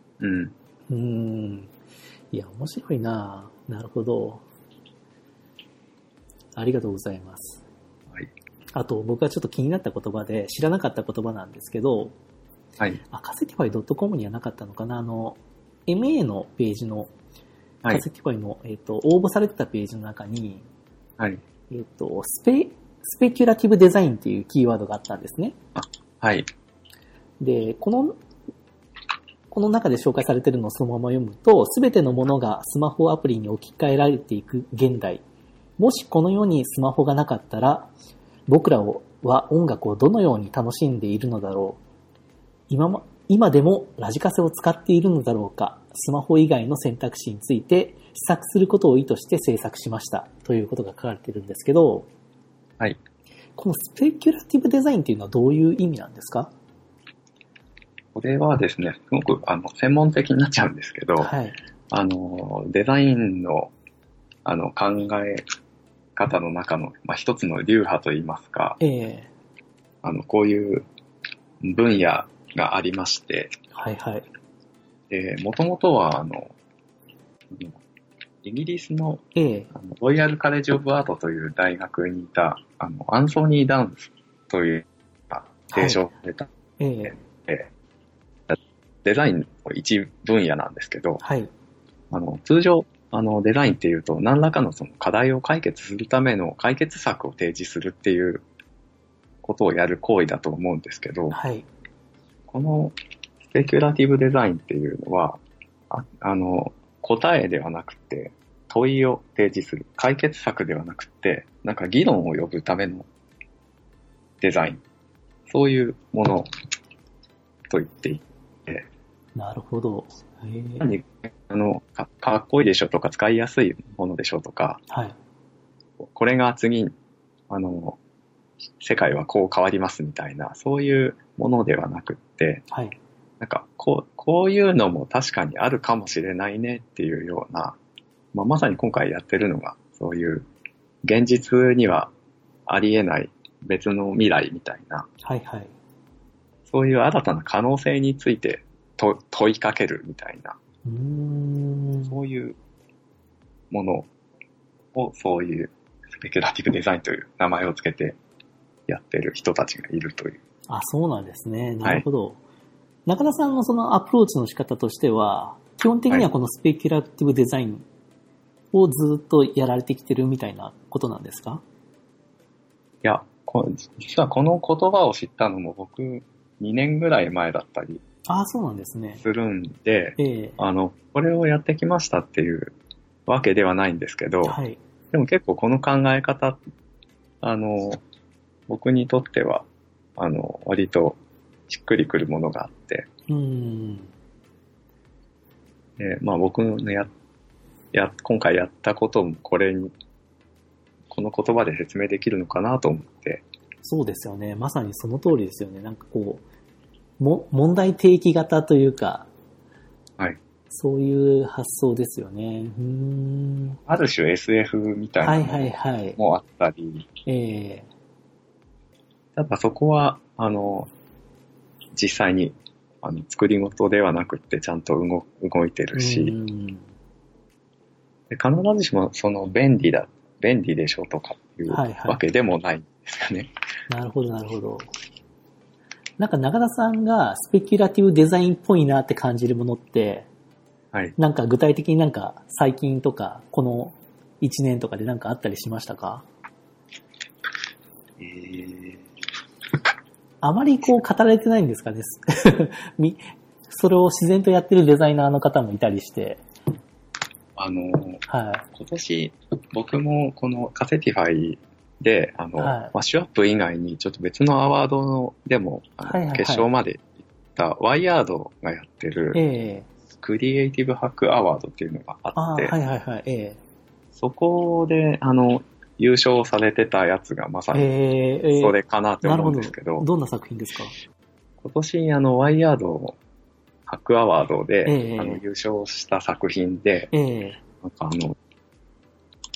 うん。うーん。いや、面白いなぁなるほど。ありがとうございます。はい。あと、僕がちょっと気になった言葉で、知らなかった言葉なんですけど、はい。あ、化石ファイ .com にはなかったのかなあの、MA のページの、は化い石。ファイの、えっ、と、応募されてたページの中に、はい。えっ、と、スペ、スペキュラティブデザインっていうキーワードがあったんですね。はい。で、この、この中で紹介されているのをそのまま読むと、すべてのものがスマホアプリに置き換えられていく現代。もしこの世にスマホがなかったら、僕らは音楽をどのように楽しんでいるのだろう。今も、今でもラジカセを使っているのだろうか。スマホ以外の選択肢について試作することを意図して制作しました。ということが書かれているんですけど、はい。このスペキュラティブデザインっていうのはどういう意味なんですかこれはですね、すごく、あの、専門的になっちゃうんですけど、はい。あの、デザインの、あの、考え方の中の、まあ、一つの流派といいますか、ええあの、こういう分野がありまして、はいはい。で、もともとは、あの、イギリスのええあのロイヤルカレッジオブアートという大学にいた、あの、アンソニー・ダンスという人が提唱された、ええデザインの一分野なんですけど、はい。あの、通常、あの、デザインっていうと、何らかのその課題を解決するための解決策を提示するっていうことをやる行為だと思うんですけど、はい。このスペキュラティブデザインっていうのは、ああの、答えではなくて、問いを提示する。解決策ではなくて、なんか議論を呼ぶためのデザイン。そういうものと言っていい。なるほど。ええ単にあのか、かっこいいでしょとか、使いやすいものでしょとか、はい。これが次、あの、世界はこう変わりますみたいな、そういうものではなくって、はい。なんか、こう、こういうのも確かにあるかもしれないねっていうような、まあ、まさに今回やってるのが、そういう、現実にはありえない別の未来みたいな、はいはい。そういう新たな可能性についてと問いかけるみたいな、うーん。そういうものを、そういうスペキュラティブデザインという名前をつけてやってる人たちがいるという。あ、そうなんですね。なるほど。中田さんのそのアプローチの仕方としては、基本的にはこのスペキュラティブデザインをずっとやられてきてるみたいなことなんですかいや、こ実はこの言葉を知ったのも僕、2年ぐらい前だったりあそうなんですね。するんで、ええあの、これをやってきましたっていうわけではないんですけど、はい。でも結構この考え方、あの、僕にとっては、あの、割としっくりくるものがあって、うーん。でまあ僕のや、や、今回やったこともこれに、この言葉で説明できるのかなと思って、そうですよね。まさにその通りですよね。なんかこう、も、問題提起型というか、はい。そういう発想ですよね。うーん。ある種 SF みたいはないものはいはい。もあったり、ええやっぱそこは、あの、実際に、あの、作り事ではなくって、ちゃんと動動いてるし、うんで必ずしもその便利だ、便利でしょうとかっていうはいはいわけでもないんですよね。なるほど、なるほど。なんか中田さんがスペキュラティブデザインっぽいなって感じるものって、はい。なんか具体的になんか最近とか、この1年とかでなんかあったりしましたかえーあまりこう語られてないんですかね。 みそれを自然とやってるデザイナーの方もいたりして、あの、はい。今年、僕もこのカセティファイで、あの、はいマッシュアップ以外に、ちょっと別のアワードのでも、あのはいはいはい決勝まで行った、ワイヤードがやってえる、えクリエイティブハックアワードっていうのがあああ、って、はいはいはい、ええそこで、あの、優勝されてたやつがまさえにえええそれかなってなる思うほどんですけど、。どんな作品ですか今年、あの、ワイヤード、ハックアワードで、ええあの優勝した作品で、ええなんかあの、